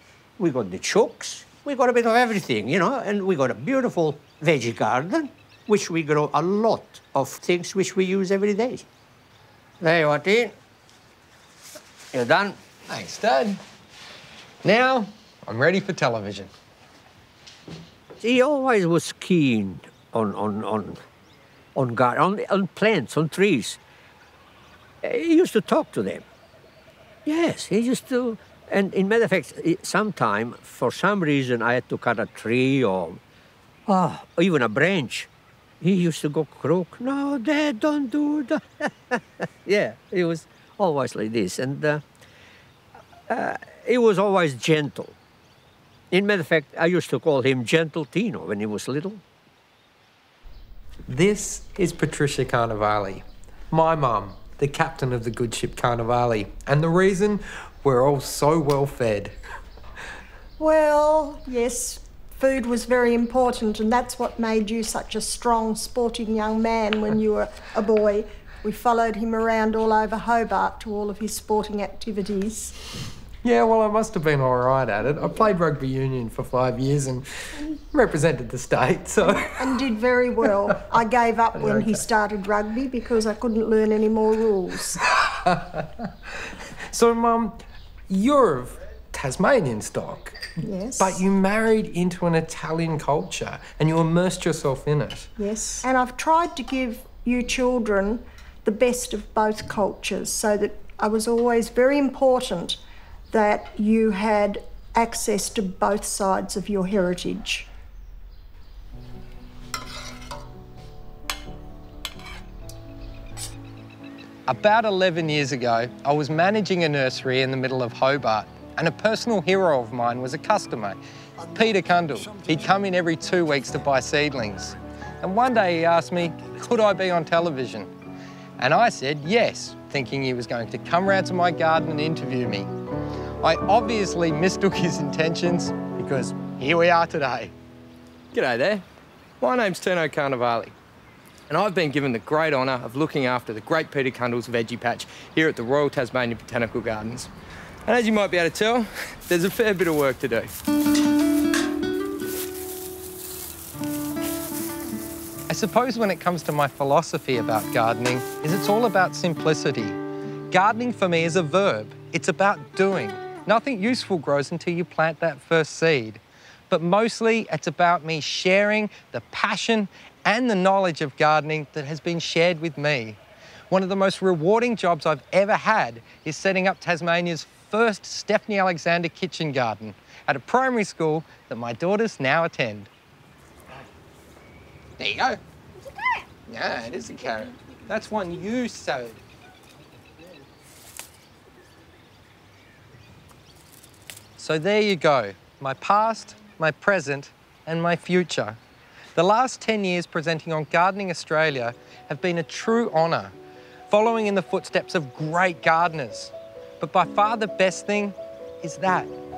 we got the chooks, we got a bit of everything, you know, and we got a beautiful veggie garden, which we grow a lot of things which we use every day. There you are, Dean. You're done. Thanks, Dad. Now, I'm ready for television. He always was keen on on on on gar- on, on plants, on trees. He used to talk to them. Yes, he used to. And in matter of fact, sometime for some reason I had to cut a tree or, oh, or even a branch. He used to go crook. No, Dad, don't do that. yeah, he was always like this, and uh, uh, he was always gentle. In matter of fact, I used to call him Gentle Tino when he was little. This is Patricia Carnevale, my mum, the captain of the good ship Carnevale, and the reason we're all so well fed. Well, yes, food was very important, and that's what made you such a strong, sporting young man when you were a boy. We followed him around all over Hobart to all of his sporting activities. Yeah, well, I must have been all right at it. I played rugby union for five years and represented the state, so. And did very well. I gave up when he started rugby because I couldn't learn any more rules. So, Mum, you're of Tasmanian stock. Yes. But you married into an Italian culture and you immersed yourself in it. Yes. And I've tried to give you children the best of both cultures so that I was always very important that you had access to both sides of your heritage. About 11 years ago, I was managing a nursery in the middle of Hobart, and a personal hero of mine was a customer, Peter Cundall. He'd come in every two weeks to buy seedlings. And one day he asked me, could I be on television? And I said yes, thinking he was going to come round to my garden and interview me. I obviously mistook his intentions because here we are today. G'day there. My name's Tino Carnevale, and I've been given the great honour of looking after the great Peter Cundall's veggie patch here at the Royal Tasmanian Botanical Gardens. And as you might be able to tell, there's a fair bit of work to do. I suppose when it comes to my philosophy about gardening is it's all about simplicity. Gardening for me is a verb. It's about doing. Nothing useful grows until you plant that first seed. But mostly it's about me sharing the passion and the knowledge of gardening that has been shared with me. One of the most rewarding jobs I've ever had is setting up Tasmania's first Stephanie Alexander kitchen garden at a primary school that my daughters now attend. There you go. It's a carrot. Yeah, it is a carrot. That's one you sowed. So there you go, my past, my present, and my future. The last 10 years presenting on Gardening Australia have been a true honour, following in the footsteps of great gardeners. But by far the best thing is that,